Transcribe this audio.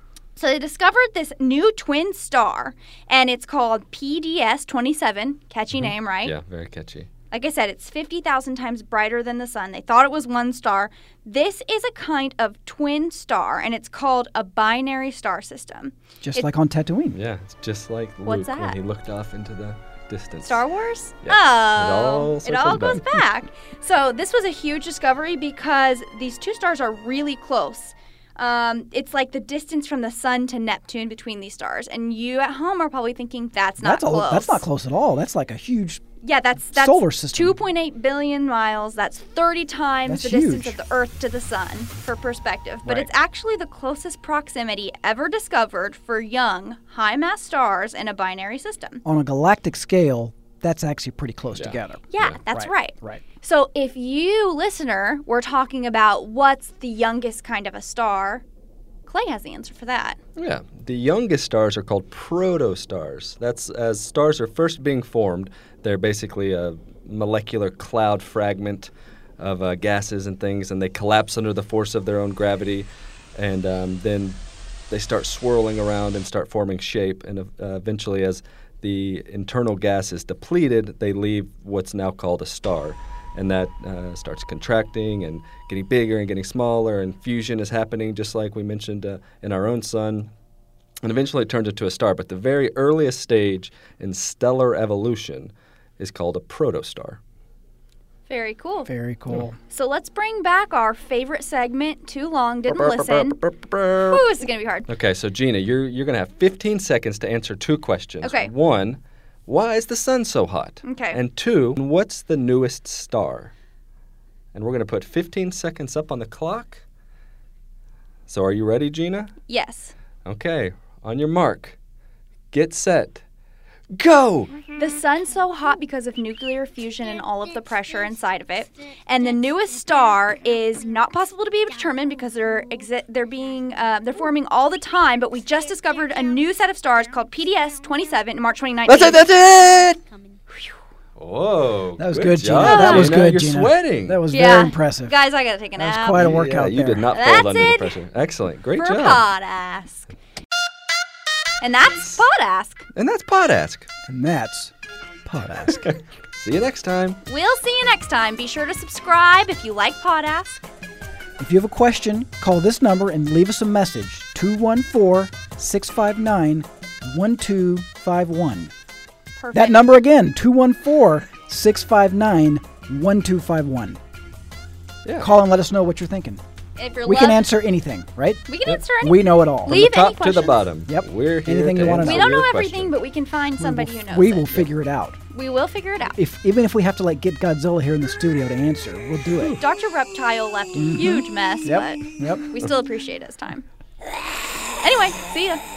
So they discovered this new twin star, and it's called PDS 27. Catchy Mm-hmm. name, right? Yeah, very catchy. Like I said, it's 50,000 times brighter than the sun. They thought it was one star. This is a kind of twin star, and it's called a binary star system. Just it- like on Tatooine. Yeah, it's just like Luke What's that? when he looked off into the distance. Star Wars? Yeah. Oh, It all circles goes back. so this was a huge discovery because these two stars are really close. Um, it's like the distance from the sun to Neptune between these stars, and you at home are probably thinking that's not That's a, close. that's not close at all. That's like a huge Yeah, that's that's Solar system. 2.8 billion miles. That's 30 times That's the distance huge. of the Earth to the Sun for perspective. But Right. it's actually the closest proximity ever discovered for young high mass stars in a binary system. On a galactic scale, that's actually pretty close Yeah. together. Yeah, that's right. Right. So if you listener were talking about what's the youngest kind of a star, Clay has the answer for that. Yeah, the youngest stars are called protostars. That's as stars are first being formed. They're basically a molecular cloud fragment of uh, gases and things, and they collapse under the force of their own gravity, and um, then they start swirling around and start forming shape. And uh, eventually, as the internal gas is depleted, they leave what's now called a star. And that uh, starts contracting and getting bigger and getting smaller, and fusion is happening just like we mentioned uh, in our own sun. And eventually it turns into a star. But the very earliest stage in stellar evolution is called a protostar. Very cool. Very Oh, cool. So let's bring back our favorite segment. Too long, didn't listen. Ooh, this is gonna be hard. Okay, so Gina, you're, you're going to have 15 seconds to answer two questions. Okay. One, why is the sun so hot? Okay. And two, what's the newest star? And we're going to put 15 seconds up on the clock. So are you ready, Gina? Yes. Okay, on your mark, get set, go! The sun's so hot because of nuclear fusion and all of the pressure inside of it. And the newest star is not possible to be determined because they're exi- they're being uh, they're forming all the time. But we just discovered a new set of stars called PDS 27 in March 2019. That's it, that's it! Whoa. That was good, Gina. job, That was Gina. good, You're Gina. sweating. That was Yeah. very impressive. Guys, I gotta take a That was nap. quite a Yeah, workout You there. did not fold That's under the it. pressure. Excellent. Great for job. Pod Ask. And that's Pod Ask. And that's Pod Ask. And that's Pod Ask. See you next time. We'll see you next time. Be sure to subscribe if you like Pod Ask. If you have a question, call this number and leave us a message 214 659 1251. Perfect. That number again 214 659 1251. Yeah. Call and let us know what you're thinking. If you're We can love- answer anything, right? We can answer anything. We know it all. From Leave the any top to the questions. bottom. Yep. We're here Anything to you wanna answer know. We don't your know question. everything, but we can find somebody who knows. we it. will figure it out. We will figure it out. If even if we have to like get Godzilla here in the studio to answer, we'll do it. Dr. Reptile left a huge mess, Yep. Yep. but we still appreciate his time. Anyway, see ya.